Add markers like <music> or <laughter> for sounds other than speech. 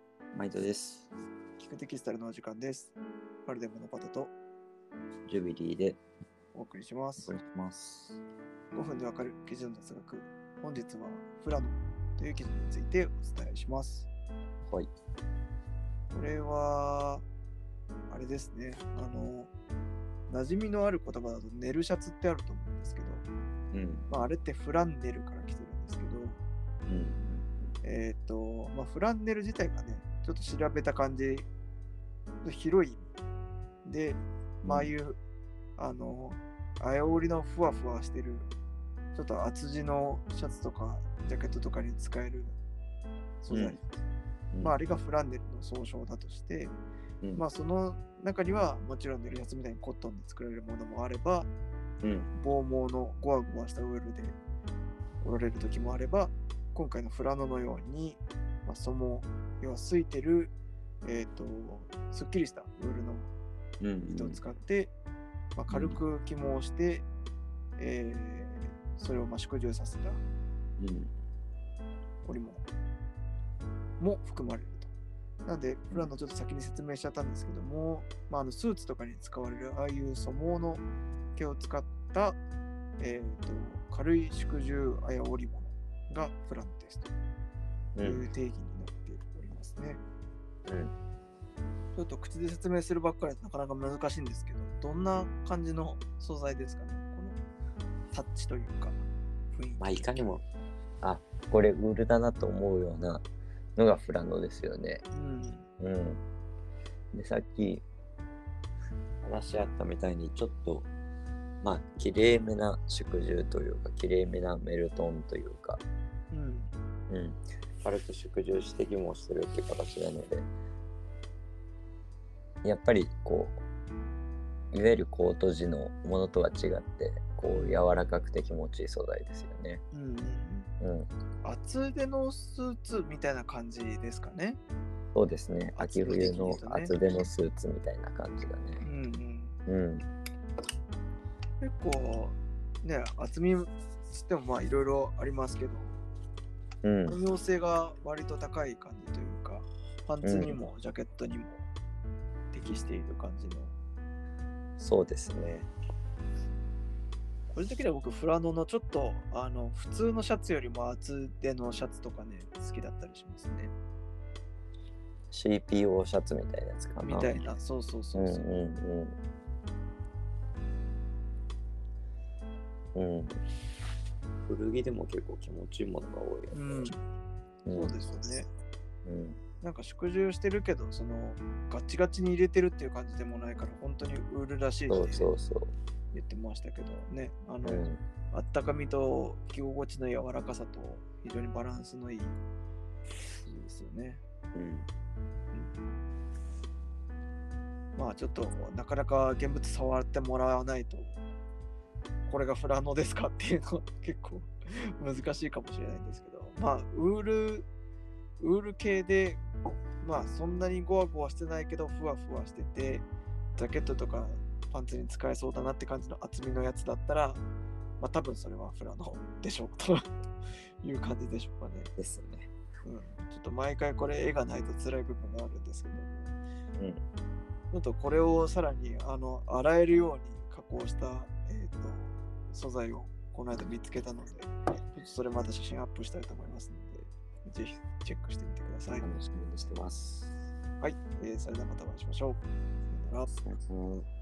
毎度です。聞くテキスタルのお時間です。パルデムのパトとジュビリーでお送りしまおす願。いします。 5分でわかる記事の雑学、本日はフラノという記事についてお伝えします。はい。これは、あれですね、あの、馴染みのある言葉だと、寝るシャツってあると思うんですけど、うん。まあ、あれってフランネルから来てるんですけど、うん。えっ、と、まあ、フランネル自体がね、ちょっと調べた感じ、ちょっと広い意味で、まあああいう、あの、あやおりのふわふわしてる、ちょっと厚地のシャツとか、ジャケットとかに使える素材、うん、まあ、あれがフランネルの総称だとして、うん、まあ、その中には、もちろん寝るやつみたいにコットンで作られるものもあれば、うん。防毛のゴワゴワしたウールで折られる時もあれば今回のフラノのように、まあ、そも要は空いてる、えー、とすっきりしたウールのうん。うん。糸を使って、まあ、軽く肝をして、えーそれをまあ縮充させたうん。織物も含まれると。なんでフラノちょっと先に説明しちゃったんですけども、まあ、あのスーツとかに使われるああいう素毛の毛を使った、えー、と軽い縮重あや織物がフラノですとういん。う定義になっておりますね。うんちょっと口で説明するばっかりだとなかなか難しいんですけどどんな感じの素材ですかねこのタッチというか雰囲気。まあ、いかにも、あ、これウールだなと思うようなのがフラノですよね。うんうん。で、さっき話し合ったみたいに、ちょっと、まあ、きれいめな縮重というか、きれいめなメルトンというか、うんうん、軽く縮小して義務をしてるっていう形なのでやっぱりこういわゆるコート地のものとは違ってこう柔らかくて気持ちいい素材ですよね。うんうんうん、厚手のスーツみたいな感じですかね。そうですね厚秋手的冬に言のうとね厚手のスーツみたいな感じだうね。んうん、うん、結構ね厚みつってもまあいろいろありますけどうん、汎用性が割と高い感じというかパンツにもジャケットにも適している感じの、そうですね。個人的には僕フラノのちょっとあの普通のシャツよりも厚手のシャツとかね好きだったりしますね CPO シャツみたいなやつかみな。たいなそうそうそうそう、んうんうん。うん。古着でも結構気持ちいいものが多いようん、ね。そうですよね。うん。なんか縮小してるけどそのガチガチに入れてるっていう感じでもないから本当にウールらしいっそうてそうそ言ってましたけどねあの、う。うん。あったかみと着心地の柔らかさと非常にバランスのいい生地ですよねうん。まあちょっとなかなか現物触ってもらわないとこれがフラノですかっていうのは <laughs> 結構難しいかもしれないんですけどまあウールウール系でまあそんなにゴワゴワしてないけどふわふわしててジャケットとかパンツに使えそうだなって感じの厚みのやつだったらまあ多分それはフラノでしょうという感じでしょうかね、ですね。うん、ちょっと毎回これ絵がないと辛い部分があるんですけどうん。あとこれをさらにあの洗えるように加工した、えー、と素材をこの間見つけたので、ちょっとそれまた写真アップしたいと思いますので、ぜひチェックしてみてください。楽しみにしてます。はい、えーそれではまたお会いしましょう。さよなら。さよな